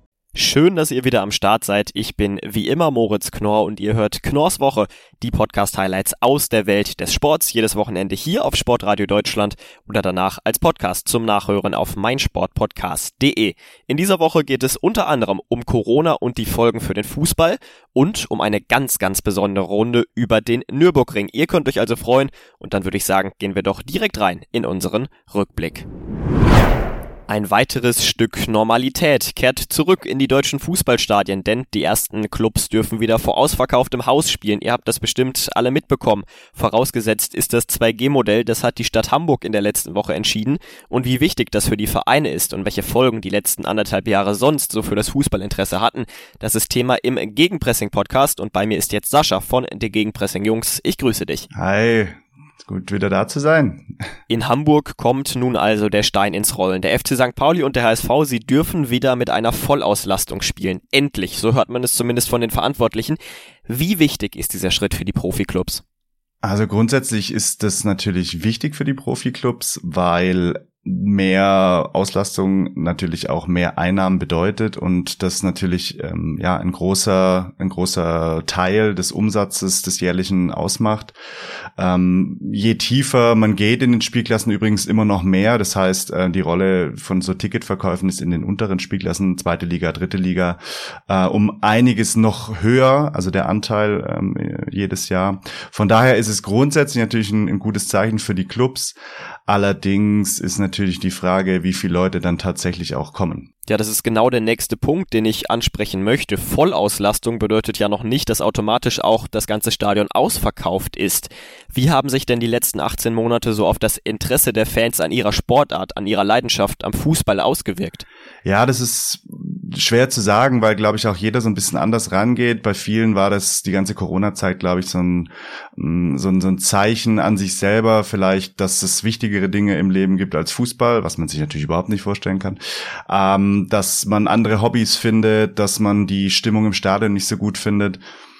Schön, dass ihr wieder am Start seid. Ich bin wie immer Moritz Knorr und ihr hört Knorrs Woche, die Podcast-Highlights aus der Welt des Sports, jedes Wochenende hier auf Sportradio Deutschland oder danach als Podcast zum Nachhören auf meinsportpodcast.de. In dieser Woche geht es unter anderem um Corona und die Folgen für den Fußball und um eine ganz, ganz besondere Runde über den Nürburgring. Ihr könnt euch also freuen und dann würde ich sagen, gehen wir doch direkt rein in unseren Rückblick. Ein weiteres Stück Normalität kehrt zurück in die deutschen Fußballstadien, denn die ersten Clubs dürfen wieder vor ausverkauftem Haus spielen. Ihr habt das bestimmt alle mitbekommen. Vorausgesetzt ist das 2G-Modell, das hat die Stadt Hamburg in der letzten Woche entschieden. Und wie wichtig das für die Vereine ist und welche Folgen die letzten anderthalb Jahre sonst so für das Fußballinteresse hatten, das ist Thema im Gegenpressing-Podcast. Und bei mir ist jetzt Sascha von der Gegenpressing-Jungs. Ich grüße dich. Hi, Gut, wieder da zu sein. In Hamburg kommt nun also der Stein ins Rollen. Der FC St. Pauli und der HSV, sie dürfen wieder mit einer Vollauslastung spielen. Endlich, so hört man es zumindest von den Verantwortlichen. Wie wichtig ist dieser Schritt für die Profiklubs? Also grundsätzlich ist das natürlich wichtig für die Profiklubs, weil mehr Auslastung natürlich auch mehr Einnahmen bedeutet und das natürlich ähm, ja ein großer ein großer Teil des Umsatzes des jährlichen ausmacht. Ähm, je tiefer man geht in den Spielklassen übrigens immer noch mehr. Das heißt, äh, die Rolle von so Ticketverkäufen ist in den unteren Spielklassen, zweite Liga, dritte Liga, äh, um einiges noch höher, also der Anteil ähm, jedes Jahr. Von daher ist es grundsätzlich natürlich ein, ein gutes Zeichen für die Clubs. Allerdings ist natürlich die Frage, wie viele Leute dann tatsächlich auch kommen. Ja, das ist genau der nächste Punkt, den ich ansprechen möchte. Vollauslastung bedeutet ja noch nicht, dass automatisch auch das ganze Stadion ausverkauft ist. Wie haben sich denn die letzten 18 Monate so auf das Interesse der Fans an ihrer Sportart, an ihrer Leidenschaft am Fußball ausgewirkt? Ja, das ist schwer zu sagen, weil, glaube ich, auch jeder so ein bisschen anders rangeht. Bei vielen war das die ganze Corona-Zeit, glaube ich, so ein, mm, so, ein, so ein Zeichen an sich selber, vielleicht, dass es wichtigere Dinge im Leben gibt als Fußball, was man sich natürlich überhaupt nicht vorstellen kann. Ähm, dass man andere Hobbys findet, dass man die Stimmung im Stadion nicht so gut findet.